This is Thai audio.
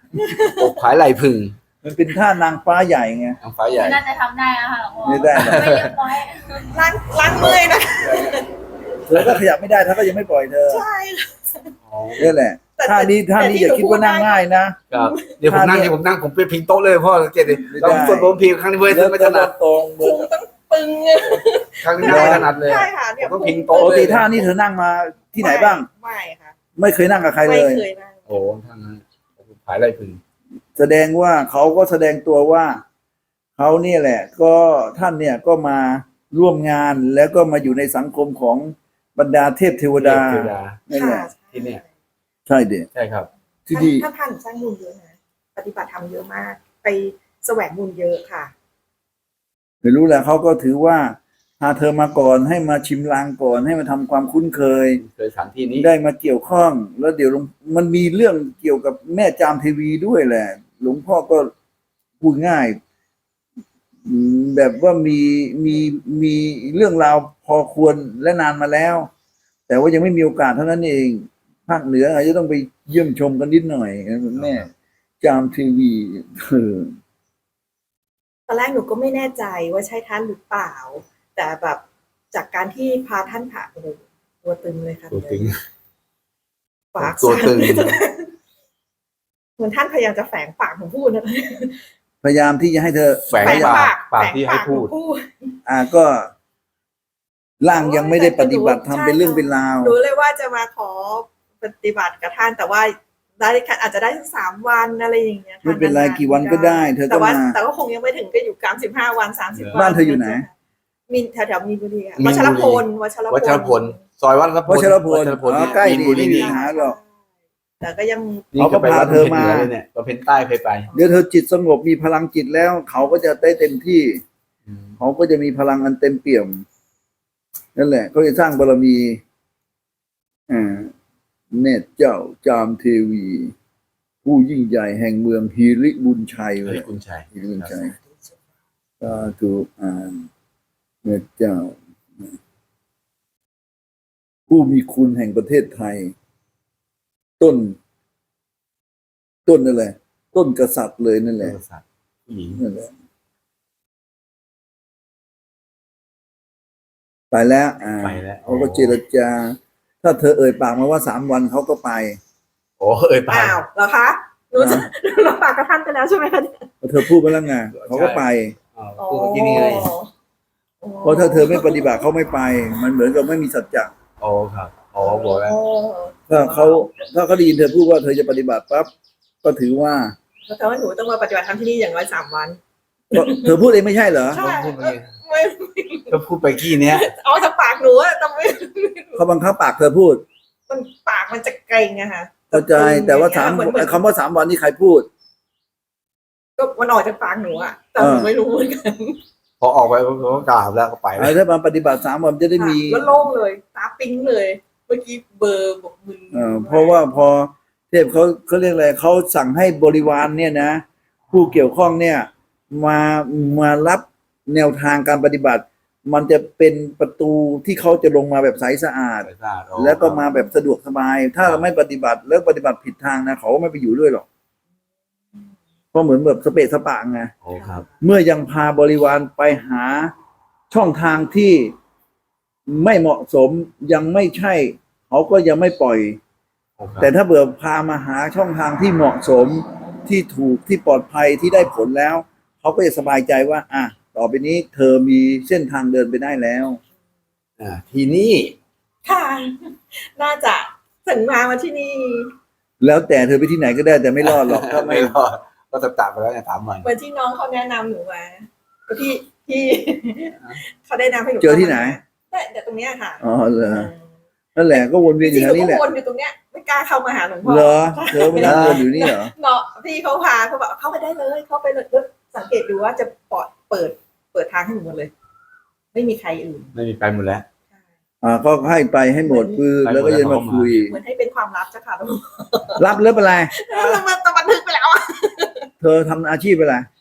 อกผายไหลพึ่งมันเป็นท่านางฟ้าใหญ่ไงทางฟ้าใหญ่น่าจะทำได้นะคะหลวงพ่อไม่ได้หรอก ไม่เรียบร้อยล้างล้างเมื่อยนะเธอก็ขยับไม่ได้ถ้าก็ยังไม่ปล่อยเธอใช่อ๋อนี่แหละแต่ท่านี้ท่านี้อย่าคิดว่านั่งง่ายนะครับเดี๋ยวผมนั่งท่าเนี่ยเดี๋ยวผมนั่งผมไปพิงโต๊ะเลยพ่อสังเกตดิไม่ได้เราส่วนผมพิงครั้งนี้เว้ยแล้วไม่ก็ถนัดตรงเหมืพุอนงต้องปึงครั้งนี้ไม่ถนัดเลยใช่ค่ะเนี่ยผมต้องพิงปโต๊ะกติท่านี้เธอนั่งมาที่ไหนบ้างไม่ค่ะ ไม่เคยนั่งกับใครเลไม่ย เคยนั่งโอ้ทางนั้นอกผายไหลพึ่งแสดงว่าเขาก็แสดงตัวว่าเขาเนี่ยแหละ ก็ท่านเนี่ยก็มาร่วมงานแล้วก็มาอยู่ในสังคมของบรรดาเทพเทวดาเทวดา นั่นแหละค่ะที่เนี่ย ใช่เด็ใช่ครับ ที่ดีท่านท่านสร้างบุญเยอะนะปฏิบัติธรรมเยอะมาก ไปแสวงบุญเยอะค่ะ ไม่รู้แหละเขาก็ถือว่า พาเธอมาก่อนให้มาชิมลางก่อนให้มาทำความคุ้นเคย เคยสถานที่นี้ได้มาเกี่ยวข้อง แล้วเดี๋ยวหลวงมันมีเรื่องเกี่ยวกับแม่จามเทวีด้วยแหละ หลวงพ่อก็พูดง่ายอืมแบบว่ามีมีมีเรื่องราวพอควรและนานมาแล้ว แต่ว่ายังไม่มีโอกาสเท่านั้นเอง ภาคเหนืออาจจะต้องไปเยี่ยมชมกันนิดหน่อยแม่จามทีวีเออตอนแรกหนูก็ไม่แน่ใจว่าใช่ท่านหรือเปล่า แต่แบบจากการที่พาท่านผ่าโอ้โหตัวตึงเลยค่ะตัวตึงปากตัวตึงสั่นเหมือนท่านพยายามจะแฝงปากผมพูดนะพยายามที่จะให้เธอแฝงปากปากที่ให้พูดแฝงปากผมดอ่าก็ร่างยังไม่ได้ปฏิบัติทำเป็นเรื่องเป็นราวรู้เลยว่าจะมาขอปฏิบัติกับท่านแต่ว่าได้อาจจะได้สักสามวันอะไรอย่างเงี้ยไม่เป็นไรกี่วันก็ได้ เธอแต่ก็ว่ามาแต่ว่าคงยังไม่ถึงก็อยู่กลางสิบห้าวันสามสิบวันบ้านเธออยู่ไหน มีแถวแถวๆมีนบุรีอะมีวันชบุรีรพลวัชรพลวัชรพล ซอยวัชรพลวัชรพลวัชรพลอ๋อใกล้ดีมีนบุรีไม่มีนี่ปัญหาหรอก แต่ก็ยังนี่ก็ไปวัดเพนเหนือเลยเนี่ยวัดเพนใต้เคยไปเดี๋ยวเธอจิตสงบมีพลังจิตแล้ว เขาก็จะได้เต็มที่เขาก็จะมีพลังอันเต็มเปี่ยม นั่นแหละเขาจะสร้างบารมีอ่าเนตรเจ้าจามเทวี ผู้ยิ่งใหญ่แห่งเมืองฮีริบุญชัยเฮ้เลยยคุณชัยฮีริบุญชัยสาธุอ่าน เนตรเจ้า ผู้มีคุณแห่งประเทศไทย ต้น ต้นนั่นแหละ ต้นกษัตริย์เลยนั่นแหละสัตว์ผู้หญิงนั่นแหละไปแล้ว อ่าไปแล้ว เขาก็เจรจา ถ้าเธอเอ่ยปากมาว่าสามวันเขาก็ไป โอ้เอ่ยปาก อ้าวเหรอคะหนูจะเราปากกระท่านไปแล้วใช่ไหมคะเนี่ยเธอพูดไปแล้วไงเขาก็ไปอ้าวพูดเมื่อกี้นี่ไงโอ้ เพราะถ้าเธอไม่ปฏิบัติเขาไม่ไป มันเหมือนกับไม่มีสัจจะโอ้ครับอ๋อบอกแล้วโอ้ถ้าเขาถ้าเขาได้ยินเธอพูดว่าเธอจะปฏิบัติปั๊บก็ถือว่าแต่ว่าหนูต้องมาปฏิบัติธรรมที่นี่อย่างน้อยสามวันก็เธอพูดเองไม่ใช่เหรอใช่พูดเมื่อกี้ไม่ก็พูดไปกี้เนี้ยเอาจากปากหนูอะแต่ไม่เขาบังคับปากเธอพูด มันปากมันจะเกร็งอะค่ะเข้าใจแต่ว่าสามเหมือนเหมือนคำว่าสามวันนี่ใครพูด ก็มันออกจากปากหนูอะแต่หนูเออไม่รู้เหมือนกัน พอออกไปเขาก็กราบแล้วก็ไปแล้อ่าวถ้ามาปฏิบัติสามวันจะได้มีแล้วโล่งเลย ตาปิ๊งเลย เมื่อกี้เบอร์บอกมึนเอ่อเพราะว่าพอเทพเขาเขาเรียกอะไรเขาสั่งให้บริวารเนี่ยนะ ผู้เกี่ยวข้องเนี่ย มามารับแนวทางการปฏิบัติ มันจะเป็นประตูที่เขาจะลงมาแบบใสสะอาดไปทราบอ๋อแล้วก็มาแบบสะดวกสบาย ถ้าเราไม่ปฏิบัติแล้วปฏิบัติผิดทางนะเขาก็ไม่ไปอยู่ด้วยหรอก เพราะเหมือนแบบสเปซสปะไงโอ้ครับ เมื่อยังพาบริวารไปหาช่องทางที่ไม่เหมาะสมยังไม่ใช่เขาก็ยังไม่ปล่อยโอ้ครับแต่ถ้าเบื่อพามาหาช่องทางที่เหมาะสมที่ถูกที่ปลอดภัยที่ได้ผลแล้วเขาก็จะสบายใจว่า อะต่อไปนี้เธอมีเส้นทางเดินไปได้แล้ว อ่า ทีนี้ค่ะน่าจะถึงมามาที่นี่ แล้วแต่เธอไปที่ไหนก็ได้แต่ไม่รอดหรอกถ้าไม่ ไม่รอด ก็ตัดตัดไปแล้วเนี่ยสามวันเหมือนที่น้องเขาแนะนำหนูมาก็ที่ที่เขาได้นำให้หนูเจอที่ไหนแต่เดี๋ยวตรงเนี้ยค่ะอ๋อเหรอนั่นแหละก็วนเวียนอจริยู่งแถๆหนูวนี้แหก็ละวนอยู่ตรงเนี้ยไม่กล้าเข้ามาหาหลวงพ่อเหรอเธอไม่นั่งวนอยู่นี่เหรอเนาะพี่เขาพาเขาบอกเข้าไปได้เลย เข้าไปเลยแล้วสังเกตดูว่าจะปลอดเปิดเปิดทางให้หนูหมดเลย ไม่มีใครอื่น ไม่มีไปหมดแล้ว อ่าก็ให้ไปให้หมดปืนแล้วก็จะมาคุย เหมือนให้เป็นความลับจ้ะค่ะหลวงพ่อรับแล้วเป็นไรแล้วมันต้องบันทึกไปแล้วอะ เธอทำอาชีพอะไร